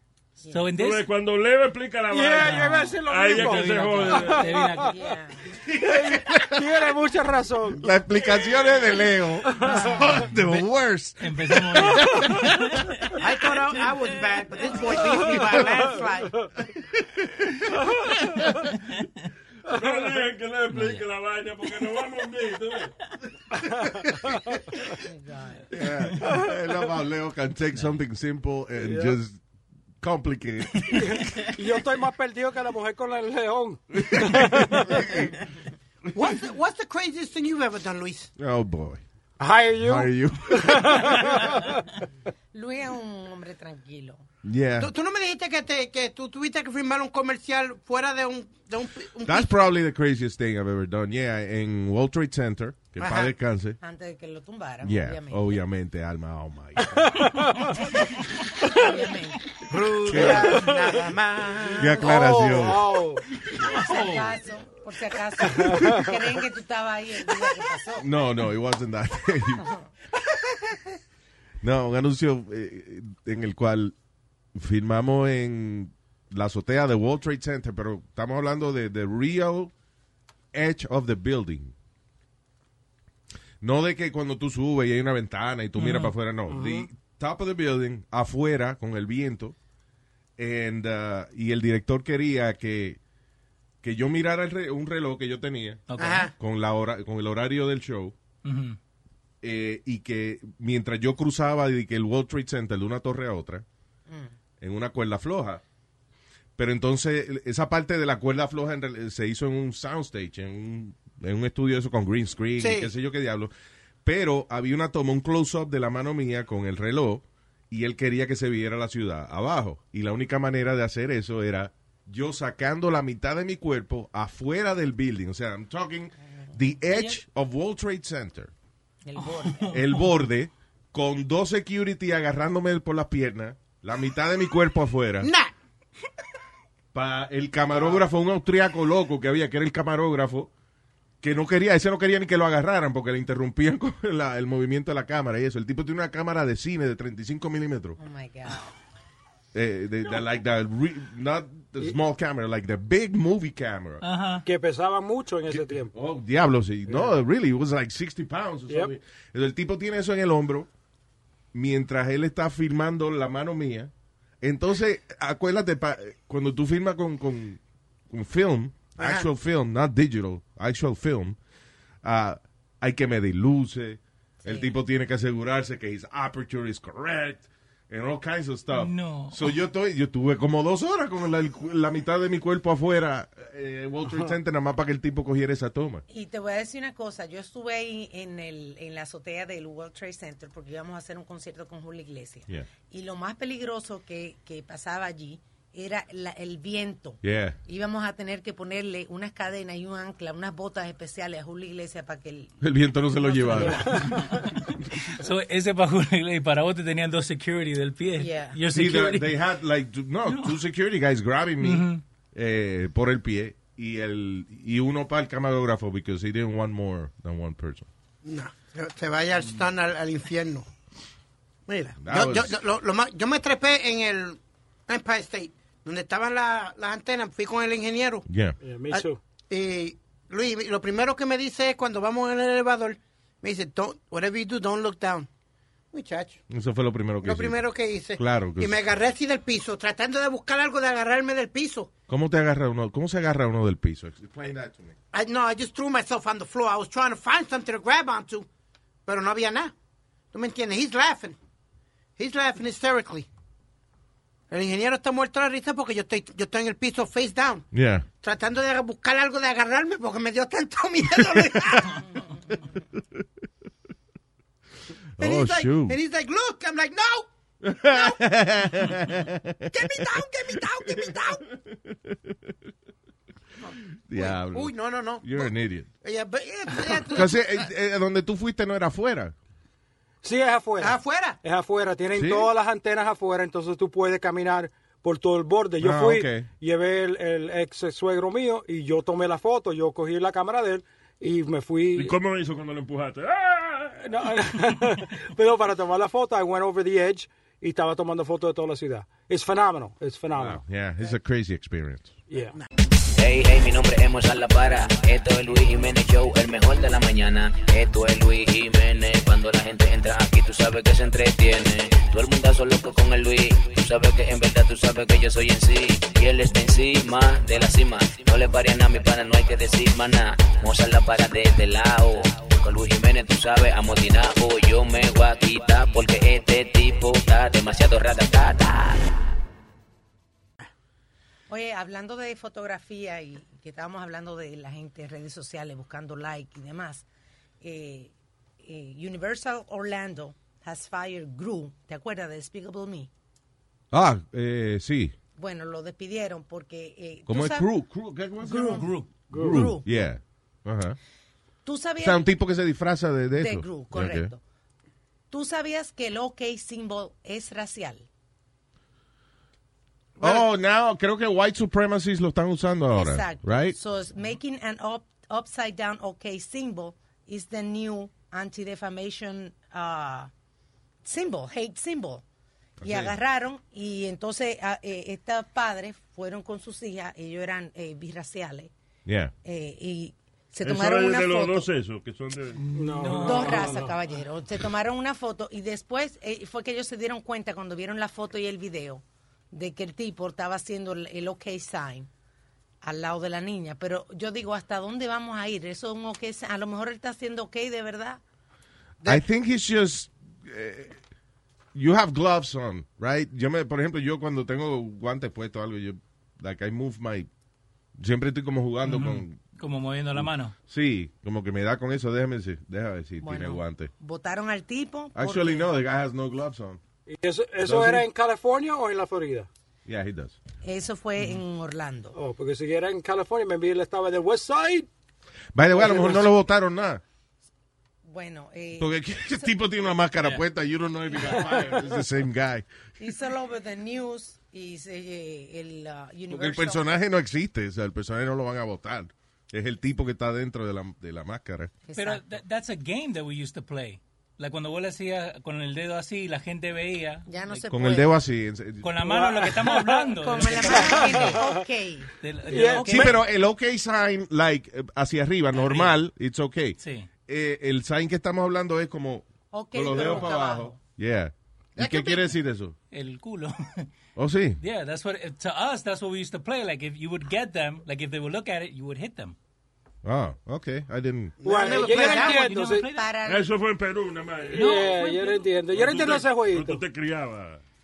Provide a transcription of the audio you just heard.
So in Tú this, ves, Cuando Leo explica la Yeah, vaina, yo iba a decir lo ahí mismo. es que se Adivina jode. cuál. Adivina cuál. Yeah. Tiene mucha razón. Las explicaciones de Leo. son The worst. empezamos. ahí. I thought I, I was bad, but this boy beat me by a landslide. No dejen que Leo explique la vaina porque nos vamos bien, tú ves. Yeah. I love how Leo can take something simple and just complicate it. Y yo estoy más perdido que la mujer con el león. What's the, what's the craziest thing you've ever done, Luis? Oh, boy. Hire How are you. you? Luis es un hombre tranquilo. yeah. ¿Tú, tú no me dijiste que, te, que tú tuviste que firmar un comercial fuera de un... De un, un That's probably the craziest thing I've ever done. Yeah, en World Trade Center, que en paz Ajá. descanse. Antes de que lo tumbaran, Yeah, Oh, obviamente. obviamente, Alma. Oh, my God. obviamente. Rubia, nada más. Qué aclaración. Oh, oh. Por si acaso, por si acaso, creen que tú estabas ahí el día que pasó. No, no, it wasn't that. no, un anuncio eh, en el cual firmamos en la azotea de World Trade Center, pero estamos hablando de the real edge of the building. No de que cuando tú subes y hay una ventana y tú miras para afuera, no. The top of the building, afuera, con el viento. And, uh, y el director quería que, que yo mirara el re- un reloj que yo tenía Ok. Ajá. con, la hora, con el horario del show Ujú. eh, y que mientras yo cruzaba de que el World Trade Center de una torre a otra en una cuerda floja. Pero entonces el- esa parte de la cuerda floja en real- se hizo en un soundstage, en un, en un estudio de eso con green screen, Sí. y qué sé yo qué diablo. Pero había una toma, un close-up de la mano mía con el reloj y él quería que se viera la ciudad abajo. Y la única manera de hacer eso era yo sacando la mitad de mi cuerpo afuera del building. O sea, I'm talking the edge of World Trade Center El borde. el borde con dos security agarrándome por las piernas, la mitad de mi cuerpo afuera. Nah. Pa el camarógrafo, un austriaco loco que había, que era el camarógrafo, que no quería, ese no quería ni que lo agarraran porque le interrumpían con la- el movimiento de la cámara y eso. El tipo tiene una cámara de cine de 35 milímetros. Oh my God. Eh, de- de- like the re- not the small camera, like the big movie camera. Ajá. que pesaba mucho en ese tiempo. Oh, diablo, sí. No, really, it was like 60 pounds or Yep. something. El tipo tiene eso en el hombro mientras él está filmando la mano mía. Entonces, acuérdate, pa- cuando tú filmas con, con, con film, Ajá. actual film, not digital, actual film, ah, hay que medir luces. El tipo tiene que asegurarse que his aperture is correct. And all kinds of stuff. No. So yo, estoy, yo tuve como dos horas con la, la mitad de mi cuerpo afuera, eh, World Trade Center, nada más para que el tipo cogiera esa toma. Y te voy a decir una cosa, yo estuve ahí en, el, en la azotea del World Trade Center porque íbamos a hacer un concierto con Julio Iglesias. Yeah. Y lo más peligroso que, que pasaba allí era la- el viento. Yeah. Íbamos a tener que ponerle unas cadenas y un ancla, unas botas especiales a Julio Iglesias para que el... El viento no se lo llevaba. So, ese para Julio y para vos te tenían dos security del pie. Yeah. Your Sí, they, security. they had like two- no, two security guys grabbing me Mm-hmm. eh, por el pie y el y uno para el camarógrafo because he didn't want more than one person. No, se- se vaya al Stan al, al infierno. Mira, That yo, yo- was- yo- lo- lo más- yo me trepé en el Empire State, donde estaban la- las antenas, fui con el ingeniero. Yeah. Yeah, me Ah, too. eh, Luis, lo primero que me dice es cuando vamos en el elevador, me dice, don't, whatever you do, don't look down. Muchacho, Eso fue lo primero que lo hice. primero que hice. Claro que y me sí. agarré así del piso, tratando de buscar algo de agarrarme del piso. ¿Cómo te agarra uno? ¿Cómo se agarra uno del piso? Explain that to me. I, no, I just threw myself on the floor. I was trying to find something to grab onto, pero no había nada. ¿Tú me entiendes? He's laughing. He's laughing hysterically. El ingeniero está muerto de la risa porque yo estoy, yo estoy en el piso face down, Yeah. tratando de buscar algo de agarrarme porque me dio tanto miedo. Luis. And Oh, he's like, shoot. and he's like, look. I'm like, no. No. get me down, get me down, get me down. Diablo. Uy, no, no, no. You're an idiot. Yeah, but yeah, yeah, tú- Because, eh, eh, eh, donde tú fuiste no era afuera. Sí, es afuera. ¿Es afuera? Es afuera. Tienen Sí. todas las antenas afuera, entonces tú puedes caminar por todo el borde. Yo Ah, fui, ok. llevé el, el ex suegro mío y yo tomé la foto. Yo cogí la cámara de él y me fui. ¿Y cómo lo hizo cuando lo empujaste? ¡Ah! No, no. Pero para tomar la foto, I went over the edge y estaba tomando fotos de toda la ciudad. It's phenomenal. It's phenomenal. Ah, Yeah, it's a crazy experience. Yeah. Hey, hey, mi nombre es Mozart La Para. Esto es Luis Jiménez Show, el mejor de la mañana. Esto es Luis Jiménez. Cuando la gente entra aquí, tú sabes que se entretiene. Todo el mundazo loco con el Luis. Tú sabes que en verdad tú sabes que yo soy en sí. Y él está encima de la cima. No le parían a mi pana, no hay que decir maná. Mozart La Para de este lado. Con Luis Jiménez, tú sabes, amotinado. Yo me voy a quitar porque este tipo está demasiado ratatata. Oye, hablando de fotografía y que estábamos hablando de la gente en redes sociales buscando like y demás, eh, eh, Universal Orlando has fired Gru, ¿te acuerdas de Despicable Me? Ah, eh, sí. Bueno, lo despidieron porque... eh, ¿tú ¿Cómo es sab- crew? crew ¿Qué cómo se Gru. llama? Gru. Gru. Gru. Yeah. Ajá. ¿Tú O sabías, sea, un tipo que se disfraza de, de Pues De eso. Gru, Ok. correcto. ¿Tú sabías que el OK symbol es racial? Oh, now, creo que white supremacists lo están usando ahora. Exacto. Right? So, it's making an up, upside down OK symbol is the new anti-defamation uh, symbol, hate symbol. Y Ok. agarraron y entonces a- eh, estos padres fueron con sus hijas, ellos eran eh, birraciales, Yeah. eh, y se Eso tomaron es una de los foto. dos esos, que son de... No. Dos razas, caballero. Se tomaron una foto y después eh, fue que ellos se dieron cuenta cuando vieron la foto y el video de que el tipo estaba haciendo el, el OK sign al lado de la niña. Pero yo digo, ¿hasta dónde vamos a ir? Eso es un OK sign. A lo mejor él está haciendo OK de verdad. I think he's just. eh, you have gloves on, right? Yo me, por ejemplo, yo cuando tengo guantes puestos o algo, yo, like I move my. Siempre estoy como jugando Ujú. con. Como moviendo Mm. la mano. Sí, como que me da con eso. Déjame decir, déjame decir, tiene Bueno. guantes. Votaron al tipo. porque- Actually, no, the guy has no gloves on. ¿Y eso, eso Doesn't- era en California o en la Florida? Yeah, he does. Eso fue en Orlando. Oh, porque si era en California, me envié él estaba del West Side. By the way, a lo mejor no lo votaron nada. Bueno, eh, Porque ese tipo tiene una máscara Yeah. puesta. You don't know if he got fired. It's the same guy. it's all over the news. Y se, eh, el, uh, Porque el Universal- personaje no existe. O sea, el personaje no lo van a votar. Es el tipo que está dentro de la, de la máscara. Pero tha- that's a game that we used to play. Like cuando vos le hacías con el dedo así, la gente veía. Ya no se Con el dedo así. en- Con la mano, lo que estamos hablando. Con la mano, ok. Del- del Yeah, OK. Sí, pero el OK sign, like, eh, hacia arriba, normal, it's okay. Sí. Eh, el sign que estamos hablando es como Ok, con los pero dedos boca para abajo. Yeah. ¿Y qué quiere decir eso? El culo. Oh, sí. Yeah, that's what to us. That's what we used to play. Like if you would get them, like if they would look at it, you would hit them. Ah, okay. I didn't. Bueno, yo no entiendo. sí. Eso fue en Perú, nada más. Yeah, yo no entiendo. Yo no entiendo ese jueguito. Tú te criabas.